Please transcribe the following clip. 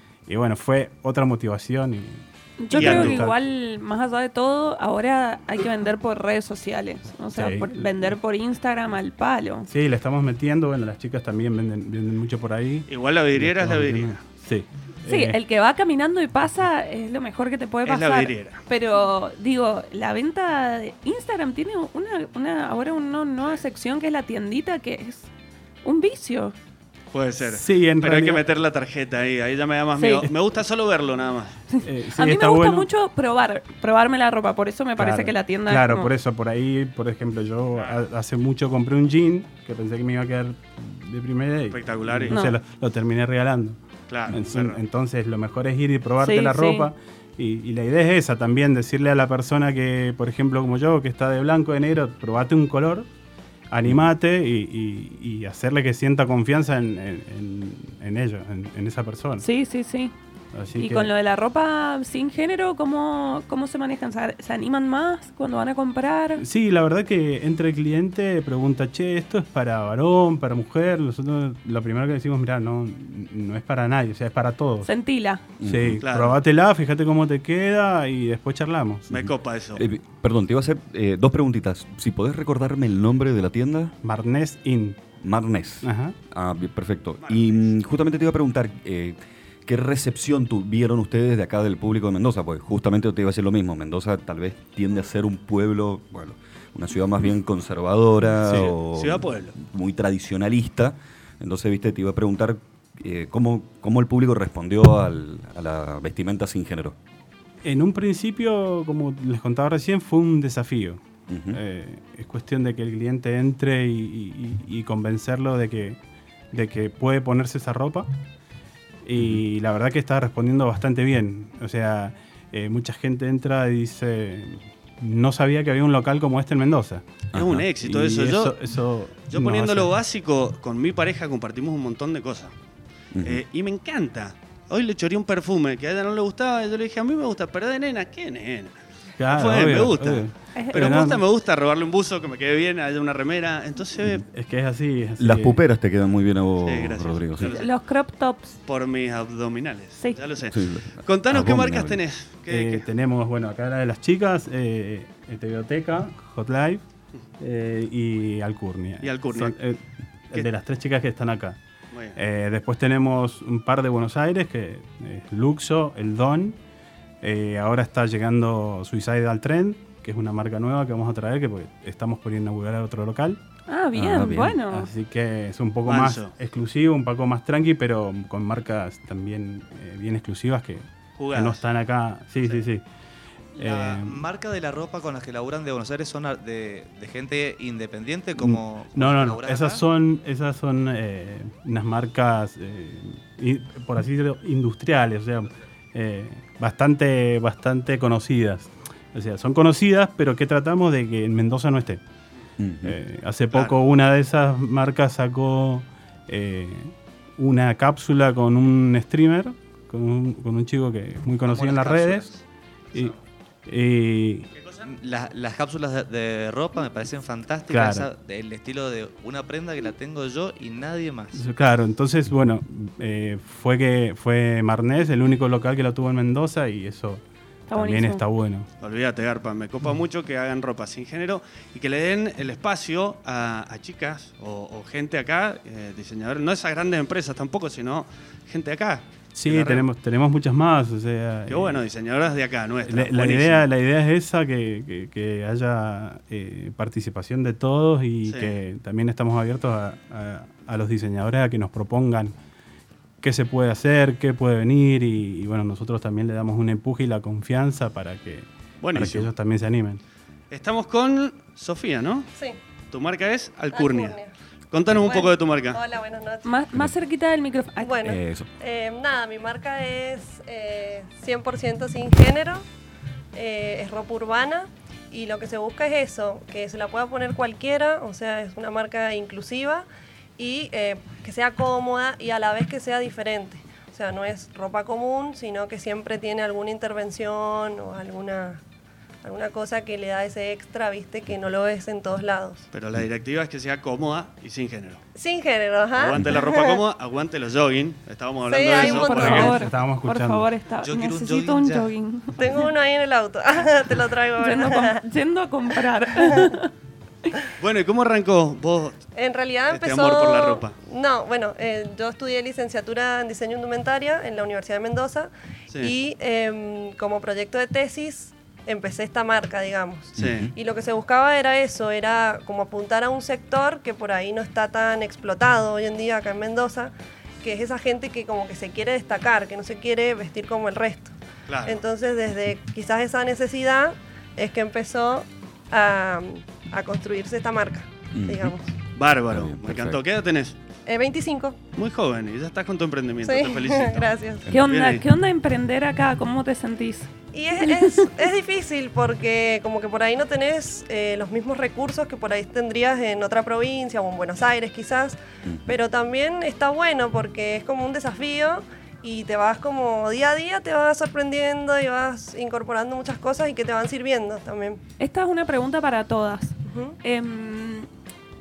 Y bueno, fue otra motivación. y- Yo creo Y que antes. igual, más allá de todo, ahora hay que vender por redes sociales. O sea, Sí. por- vender por Instagram al palo. sí, le estamos metiendo, bueno, las chicas también venden, venden mucho por ahí. Igual la vidriera es la vidriera. Sí. Sí, Eh, el que va caminando y pasa es lo mejor que te puede Es la pasar. vidriera. Pero digo, la venta de Instagram tiene una, una ahora una nueva sección que es la tiendita que es un vicio. Puede ser. Sí, en Pero hay que realidad- meter la tarjeta ahí, ahí ya me da más Sí. miedo. Me gusta solo verlo nada más. eh, sí, a mí me está gusta bueno. mucho probar, probarme la ropa, por eso me parece Claro, que la tienda es Claro, como- por eso, por ahí, por ejemplo, yo ha- hace mucho compré un jean que pensé que me iba a quedar de primera y, Espectacular, y ¿eh? no sé, No. lo, lo terminé regalando. Claro. Entonces, claro. entonces, lo mejor es ir y probarte Sí, la sí. ropa. Y, y la idea es esa también, decirle a la persona que, por ejemplo, como yo, que está de blanco, de negro, probate un color, animate y, y- y hacerle que sienta confianza en, en- en- en ello, en, en esa persona. Sí, sí, sí. Así y que- con lo de la ropa sin género, ¿cómo, cómo se manejan? ¿Se, se animan más cuando van a comprar? Sí, la verdad que entra el cliente, pregunta, che, esto es para varón, para mujer. Nosotros lo primero que decimos, mira, no, no es para nadie, o sea, es para todos. Sí, Sentila. claro. probátela, fíjate cómo te queda y después charlamos. Me copa eso. Eh, perdón, te iba a hacer eh, dos preguntitas. Si podés recordarme el nombre de la tienda, Marnés In. Marnes. Ajá. Ah, bien, perfecto. Y mm, justamente te iba a preguntar, eh, ¿qué recepción tuvieron ustedes de acá del público de Mendoza? Pues justamente te iba a decir lo mismo. Mendoza tal vez tiende a ser un pueblo, bueno, una ciudad más bien conservadora Sí, o ciudad-pueblo. muy tradicionalista. Entonces, viste, te iba a preguntar eh, cómo, cómo el público respondió al- a la vestimenta sin género. En un principio, como les contaba recién, fue un desafío. Ujú. Eh, es cuestión de que el cliente entre y, y- y- y convencerlo de que, de que puede ponerse esa ropa. Y la verdad que está respondiendo bastante bien. O sea, eh, mucha gente entra y dice, no sabía que había un local como este en Mendoza. Es un Ajá. éxito Y eso. Yo, eso yo nos poniéndolo hace- básico, con mi pareja compartimos un montón de cosas. Ujú. Eh, y me encanta. Hoy le choré un perfume que a ella no le gustaba. Y yo le dije, a mí me gusta, pero de nena, ¿qué nena? Claro, Fue, me obvio, gusta. obvio. Pero Pero me gusta, no- me gusta robarle un buzo que me quede bien, haya una remera. Entonces, eh, Es que es así. es así. Las puperas te quedan muy bien a vos, Sí, gracias. Rodrigo. sí. Yo lo sé. Los crop tops. por mis abdominales. Sí. Ya lo sé. Sí. Contanos qué Abominable. marcas tenés. ¿Qué- Eh, qué- Tenemos, bueno, acá la de las chicas, eh, eh, Tebiblioteca, Hot Life eh, y Alcurnia. Y Alcurnia. Son, eh, ¿Qué? de las tres chicas que están acá. Muy bien. Eh, después tenemos un par de Buenos Aires, que es Luxo, El Don. Eh, ahora está llegando Suicidal Trend, que es una marca nueva que vamos a traer, que pues, estamos por inaugurar otro local. Ah, bien, Ah, bien. bueno. Así que es un poco Manso. más exclusivo, un poco más tranqui, pero con marcas también eh, bien exclusivas que, que Jugadas. no están acá. Sí, sí, sí. La Eh, marca de la ropa con las que laburan de Buenos Aires son ar- de, de gente independiente como... Mm, No, no, no. laburás Esas acá. son, esas son eh, unas marcas, eh, i- por así decirlo, industriales, o sea, eh, bastante, bastante conocidas. O sea, son conocidas, pero que tratamos de que en Mendoza no esté. Ujú. Eh, hace Claro. poco una de esas marcas sacó eh, una cápsula con un streamer, con un, con un chico que es muy conocido en las Como las redes. Y, y- Las, las cápsulas de, de ropa me parecen Claro. fantásticas. esa- el estilo de una prenda que la tengo yo y nadie más. Claro, entonces, bueno, eh, fue que fue Marnés el único local que lo tuvo en Mendoza y eso Está también buenísimo. está bueno. Olvídate, Garpa, me copa mucho que hagan ropa sin género y que le den el espacio a, a chicas o, o gente acá, eh, diseñadores, no esas grandes empresas tampoco, sino gente acá. que Sí, la tenemos, tenemos muchas más, o sea... re- Qué eh, bueno, diseñadoras de acá, nuestra. la, la buenísimo. idea, la idea es esa, que, que- que haya eh, participación de todos y Sí. que también estamos abiertos a, a- a los diseñadores a que nos propongan qué se puede hacer, qué puede venir y, y bueno, nosotros también le damos un empuje y la confianza para que, para que Buenísimo. ellos también se animen. Estamos con Sofía, ¿no? Sí. Tu marca es Alcurnia. Alcurnia. Contanos un Bueno, poco de tu marca. Hola, buenas noches. Más, más cerquita del micrófono. Ay, bueno, Eso. eh, nada, mi marca es eh, 100% sin género, eh, es ropa urbana y lo que se busca es eso, que se la pueda poner cualquiera, o sea, es una marca inclusiva y eh, que sea cómoda y a la vez que sea diferente. O sea, no es ropa común, sino que siempre tiene alguna intervención o alguna, alguna cosa que le da ese extra, viste, que no lo ves en todos lados. Pero la directiva es que sea cómoda y sin género. Sin género, ajá. Aguante la ropa cómoda, aguante los jogging. Estábamos hablando Ah. Sí, de hay eso. un por montón. favor, Estábamos por escuchando. favor, está- Yo quiero un necesito jogging un ya. jogging. Tengo uno ahí en el auto. Te lo traigo. Yendo, a ¿verdad? com- yendo a comprar. Bueno, ¿y cómo arrancó? Vos, En realidad Este empezó. amor por la ropa. No, bueno, eh, yo estudié licenciatura en diseño indumentaria en la Universidad de Mendoza Sí. y em, como proyecto de tesis empecé esta marca, digamos. sí. Y lo que se buscaba era eso, era como apuntar a un sector que por ahí no está tan explotado hoy en día acá en Mendoza, que es esa gente que como que se quiere destacar, que no se quiere vestir como el resto. Claro. Entonces, desde quizás esa necesidad es que empezó a, a construirse esta marca, Ujú. digamos. Bárbaro. Está bien, Me encantó. perfecto. ¿Qué edad tenés? Eh, 25. Muy joven y ya estás con tu emprendimiento. sí, Te felicito. gracias. ¿Qué onda? Viene. ¿Qué onda emprender acá? ¿Cómo te sentís? Y es, es- es difícil porque como que por ahí no tenés eh, los mismos recursos que por ahí tendrías en otra provincia o en Buenos Aires quizás, pero también está bueno porque es como un desafío y te vas como día a día, te vas sorprendiendo y vas incorporando muchas cosas y que te van sirviendo también. Esta es una pregunta para todas. Ujú. Em,